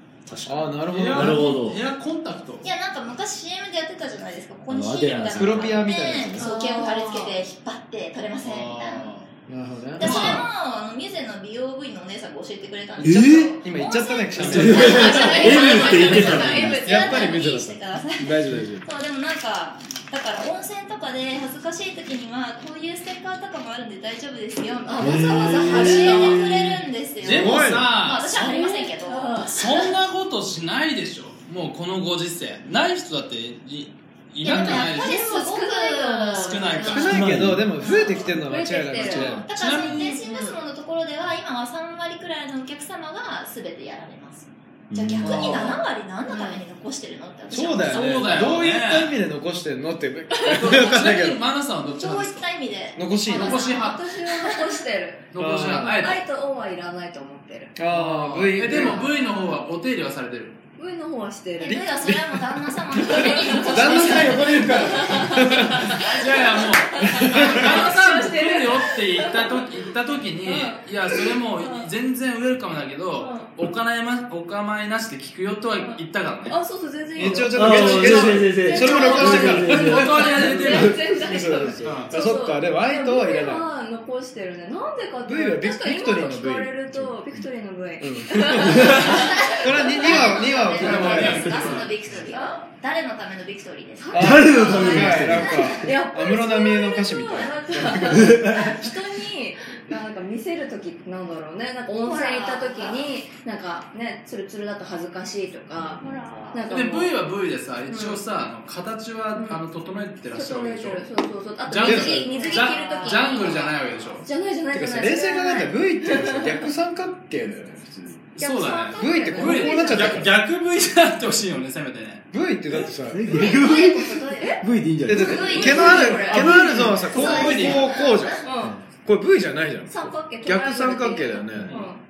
確ああかなるほヘアどなるほどヘアコンタクトいやなんか昔 CM でやってたじゃないですかここにシールみたいなのあの黒ピアみたいなやつねそう毛を貼り付けて引っ張って取れませんみたいなあなるほどねでそれもまあのミュゼの美容部員のお姉さんが教えてくれたんえでー今言っちゃったねくくししゃみって言ってたのにやっぱりミュゼだったしてください大丈夫大丈夫そうでもなんかだから温泉とかで恥ずかしい時にはこういうステッカーとかもあるんで大丈夫ですよみたいなわざわざ貼ってくれるんですよーですもごいまあさ私は貼りませんけどうんそんなことしないでしょもうこのご時世ない人だっていいなくないでしいやでもやっぱりょでも少な少ないいよ。か少ないけどでも増えてきてるのは間違いない増え間てきて違るいないだからその天津ガスモのところでは今は3割くらいのお客様が全てやられますじゃあ逆に7割何のために残してるのって私はそうだよねそうだよねどういった意味で残してんのって分かんちないけなみどにマナさんはどっちなんそうでいすかった意味で残しいの残し派私は残してる。残し派あえて愛と恩はいらないと思ってる。ああ V えでも V の方はお手入れはされてる上の方はしてえる。ルーはそれはもう旦那様のために 残してる旦那さん横にいるからいやいやもう旦那さん来てるよって言った時言った時に、いやそれもう全然ウェルカムだけど、お金まお構いなしで聞くよとは言ったからね、あ、そうそう、全然いいよ。一応ちょっとあゲーチ全ゲチ然全然それも録画してるから全然全然断りは出てる全然大丈夫。あそっかでも愛とはいらないい。残してるね。なんでかって。部位はビク確かに今の聞かれるビクトリーの部と、ビクトリーの部位。うんこれはに2話2話を聞いてもらえですかそのビクトリーは誰のためのビクトリーですか誰のためになやっんてかるやっぱ安り室奈美恵の歌詞みたいなんか人になんか見せる時ってなんだろうねなんか温泉行った時になんかねツルツルだと恥ずかしいとかほらなんかでもう V は V でさ一応さ、あの形は、あの整えてらっしゃるわけでしょ整えてるそうそうそうあジャとングル水着水着着ジャる時ンにジャングルじゃないわけでしょじゃないじゃないてじかゃなさい冷静がなったら V ってさ逆三角形だよね普通にそうだね V ってこうこ V うなっちゃった逆逆 V じゃなってほしいよねせめてね V ってだってさえどういうことどういうこの ?V でいいんじゃだなっいて毛のある毛のあるゾーンはさこうこうこうじゃんうこれ V じゃないじゃん三角形逆三角形だよね、うん